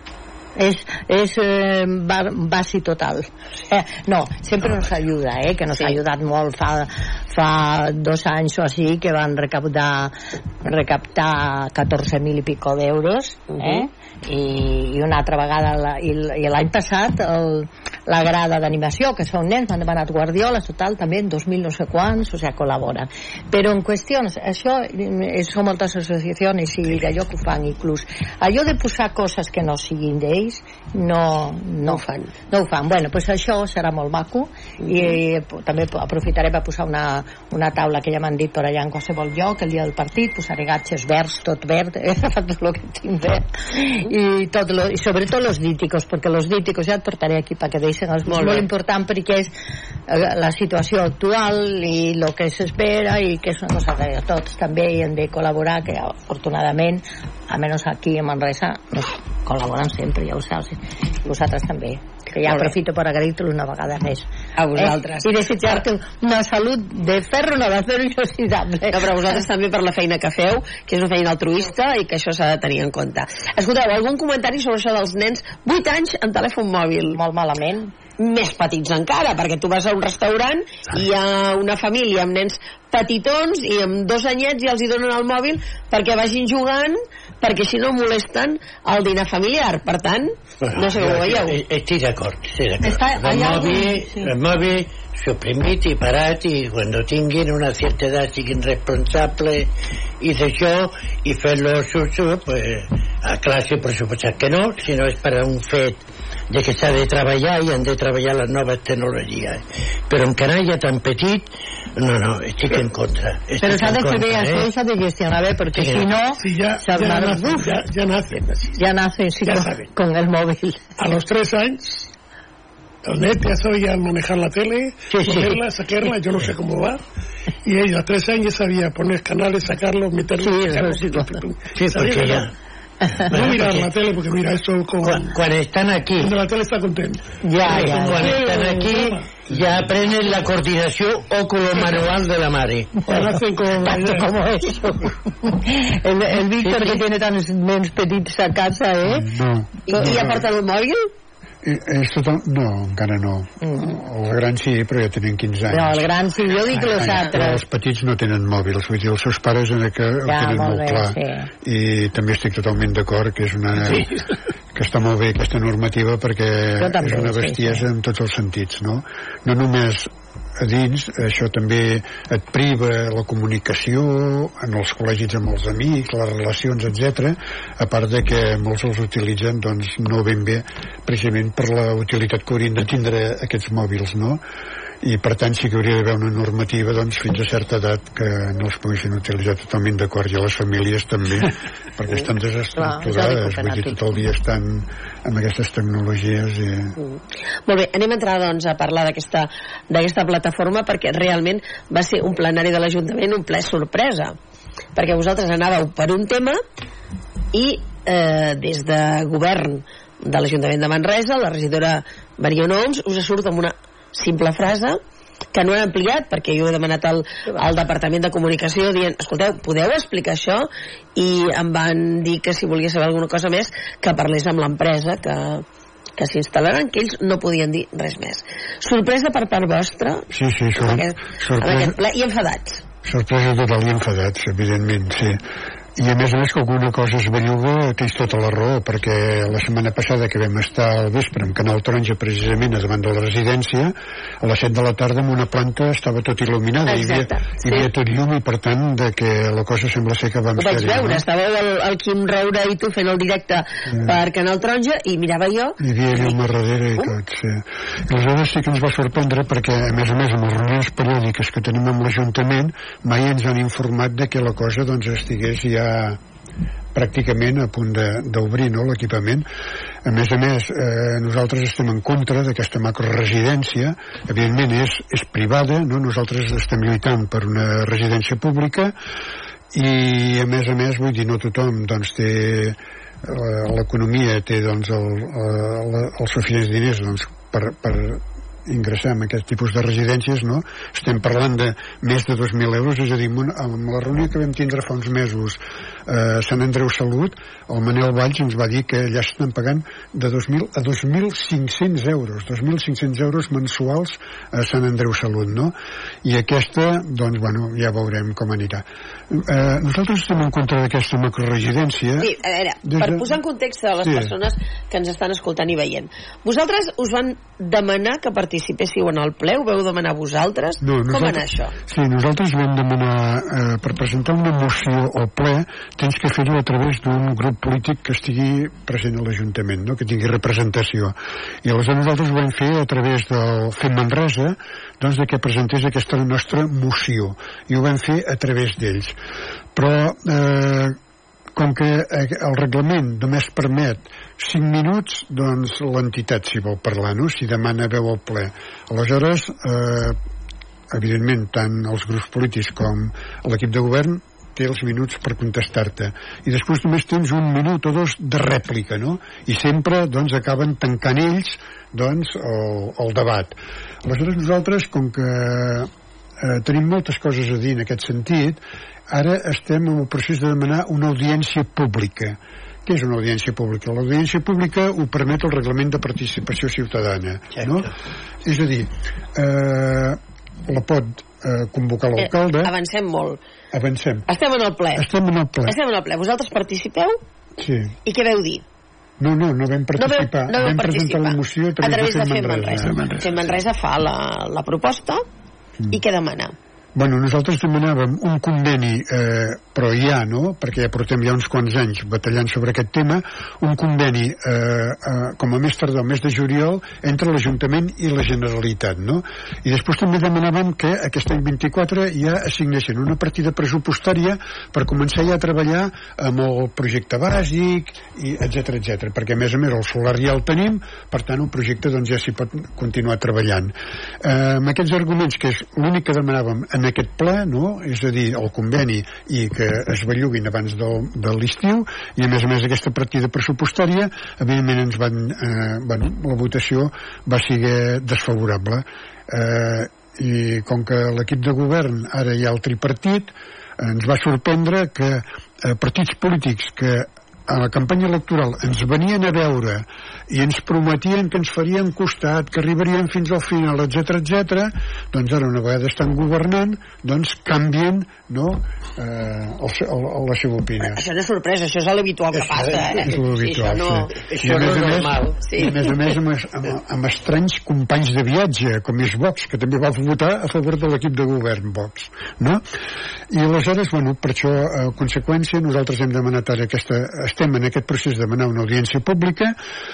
és, és eh, ba- basi total. Eh, no, sempre nos ajuda eh, que nos ha ajudat molt fa, fa dos anys o així que van recaptar recaptar 14.000 i pico d'euros eh? I, i una altra vegada la, i, l'any passat el, la grada d'animació que són nens, m'han demanat guardioles total també en 2.000 no sé quants o sigui, col·laboren. Però en qüestions això eh, són moltes associacions i d'allò que ho fan inclús. Allò de posar coses que no siguin d'ells no, no, ho fan no ho fan, bueno, pues això serà molt maco i eh, també aprofitaré per posar una, una taula que ja m'han dit per allà en qualsevol lloc el dia del partit, posaré gatxes verds tot verd, he agafat tot el que tinc verd i, tot lo, i sobretot los díticos perquè los díticos ja et portaré aquí perquè deixen els molt, molt important perquè és eh, la situació actual i el que s'espera i que és una cosa que tots també hi hem de col·laborar que afortunadament almenys aquí a Manresa nos col·laboren sempre, ja ho saps vosaltres també que ja aprofito per agrair-te una vegada més A vosaltres. eh? i desitjar-te una salut de ferro no de ferro inoxidable No, però vosaltres també per la feina que feu, que és una feina altruista i que això s'ha de tenir en compte. Escolteu, algun comentari sobre això dels nens 8 anys en telèfon mòbil? molt malament Més petits encara, perquè tu vas a un restaurant i hi ha una família amb nens petitons i amb dos anyets i els hi donen el mòbil perquè vagin jugant perquè si no molesten el dinar familiar. Per tant, no sé com ho veieu. Eh, Estic d'acord, estic d'acord. El mòbil, sí. el mòbil suprimit i parat i quan tinguin una certa edat siguin responsables i d'això i fer-lo uso pues, a classe per suposat que no si no és per un fet de que s'ha de treballar i han de treballar les noves tecnologies però en canalla tan petit no, no, estic en contra estic però s'ha de fer bé, contra, això eh? s'ha de gestionar bé perquè Sí. si no Sí, ya, ya, nacen, ya, ya nacen así. ya nace sí, Ya con, saben. con el móvil A los tres años, el net ya sabía manejar la tele, Sí, sí. ponerla, sacarla, yo no sé cómo va. Y ella a tres años sabía poner canales, sacarlos, meterlos. Sí, sacarlos, eso sí, pum, pum, pum. Sí, Sabía porque que ya... no. No mirar la tele porque mira esto con... Quan, quan estan aquí Cuando la tele está contenta. ja, ja, quan ja. estan aquí ja aprenen la coordinació oculomanual de la mare Ya nacen con... tanto como eso el, el Víctor Sí, sí. que tiene tants nens petits a casa eh? No, I, i ja porten el mòbil? Eh, és total... no, encara no. Els grans sí, però ja tenen 15 anys. no, el gran sí, jo dic los Però altres els petits no tenen mòbils, vull dir, els seus pares en que ho Ja, tenen molt molt bé, clar. sí. I també estic totalment d'acord que és una... que està molt bé aquesta normativa perquè també, és una sí, bestiesa sí. en tots els sentits, no? No només a dins, això també et priva la comunicació en els col·legis amb els amics, les relacions, etc. a part de que molts els utilitzen doncs no ben bé precisament per la utilitat que haurien de tindre aquests mòbils, no? I per tant sí que hauria d'haver una normativa doncs, fins a certa edat que no els poguessin utilitzar totalment d'acord. I a les famílies també perquè estan desestructurades. Vull que dir, tot el dia estan amb aquestes tecnologies i... Molt bé, anem a entrar doncs a parlar d'aquesta plataforma perquè realment va ser un plenari de l'Ajuntament un ple sorpresa perquè vosaltres anàveu per un tema i eh, des de govern de l'Ajuntament de Manresa la regidora Mariona Oms us surt amb una simple frase que no han ampliat, perquè jo he demanat al, al Departament de Comunicació dient, escolteu, podeu explicar això? I em van dir que si volia saber alguna cosa més, que parlés amb l'empresa, que, que s'instal·laran, que ells no podien dir res més. Sorpresa per part vostra Sí, sí, sor aquest, sorpresa, aquest ple, i enfadats. sorpresa total i enfadats, evidentment, sí. I a més a més que alguna cosa es belluga tens tota la raó, perquè la setmana passada que vam estar al vespre amb Canal Taronja precisament a davant de la residència, a les 7 de la tarda en una planta estava tot il·luminada, hi havia, Exacte, sí. hi havia tot llum i per tant de que la cosa sembla ser que va en Ho vaig veure, no? estàveu el, el Quim Raura i tu fent el directe per Canal Taronja i mirava jo Hi havia llum a darrere i tot, sí. I aleshores sí que ens va sorprendre perquè, a més a més, amb les reunions periòdiques que tenim amb l'Ajuntament, mai ens han informat de que la cosa doncs, estigués ja pràcticament a punt d'obrir no, l'equipament. A més a més, eh, nosaltres estem en contra d'aquesta macroresidència. Evidentment és, és privada, no? nosaltres estem lluitant per una residència pública i a més a més, vull dir, no tothom doncs, té eh, l'economia té doncs, el, el, els suficients diners doncs, per, per ingressar en aquest tipus de residències, no? Estem parlant de més de 2.000 euros, és a dir, amb la reunió que vam tindre fa uns mesos a Sant Andreu Salut, el Manel Valls ens va dir que allà estan pagant de 2.000 a 2.500 euros, 2.500 euros mensuals a Sant Andreu Salut, no? I aquesta, doncs, bueno, ja veurem com anirà. Eh, nosaltres estem en contra d'aquesta macroresidència. Sí, a veure, Des per de- posar en context a les Sí. persones que ens estan escoltant i veient. Vosaltres us van demanar que participéssiu en el ple? Ho veu demanar vosaltres? No, Com va anar nosaltres- això? Sí, nosaltres vam demanar, eh, per presentar una moció al ple, tens que fer-ho a través d'un grup polític que estigui present a l'Ajuntament, no? que tingui representació. I aleshores nosaltres ho vam fer a través del Fem Manresa, doncs de que presentés aquesta nostra moció. I ho vam fer a través d'ells. Però eh, com que eh, el reglament només permet 5 minuts, doncs l'entitat s'hi vol parlar, no? Si demana veu al ple. Aleshores, eh, evidentment, tant els grups polítics com l'equip de govern té els minuts per contestar-te i després només tens un minut o dos de rèplica no? i sempre doncs acaben tancant ells doncs el, el debat aleshores nosaltres com que eh, tenim moltes coses a dir en aquest sentit ara estem en el procés de demanar una audiència pública què és una audiència pública? L'audiència pública ho permet el reglament de participació ciutadana, no? És a dir, eh, la pot eh, convocar l'alcalde, Eh, avancem molt. Avancem. Estem en el ple. Estem en el ple. Estem en el ple. Vosaltres participeu? Sí. I què veu dir? No, no, no vam No veu, participar. no veu vam participar. presentar la moció a través, de Fem Fem Manresa. Manresa. Fem Manresa fa la, la proposta i què demana? Bueno, nosaltres demanàvem un conveni, eh, però ja, no?, perquè ja portem ja uns quants anys batallant sobre aquest tema, un conveni, eh, eh, com a més tardor, el mes de juliol, entre l'Ajuntament i la Generalitat, no? I després també demanàvem que aquest any 24 ja assignessin una partida pressupostària per començar ja a treballar amb el projecte bàsic, i etc etc. perquè a més a més el solar ja el tenim, per tant el projecte doncs, ja s'hi pot continuar treballant. Eh, amb aquests arguments, que és l'únic que demanàvem en aquest ple, no? és a dir, el conveni i que es belluguin abans del, de l'estiu, i a més a més aquesta partida pressupostària, evidentment ens van, eh, bueno, la votació va ser desfavorable. Eh, i com que l'equip de govern ara hi ha el tripartit, ens va sorprendre que eh, partits polítics que a la campanya electoral ens venien a veure i ens prometien que ens farien costat, que arribarien fins al final, etc etc. doncs ara una vegada estan governant, doncs canvien no, eh, el, el, el, la seva opinió. Això no és sorpresa, això és l'habitual que passa, eh? És l'habitual, això no... sí. Això I a no més és a més- normal. Sí. I a més a més amb, amb, amb estranys companys de viatge, com és Vox, que també va votar a favor de l'equip de govern Vox, no? I aleshores, bueno, per això, a conseqüència, nosaltres hem demanat ara aquesta, estem en aquest procés de demanar una audiència pública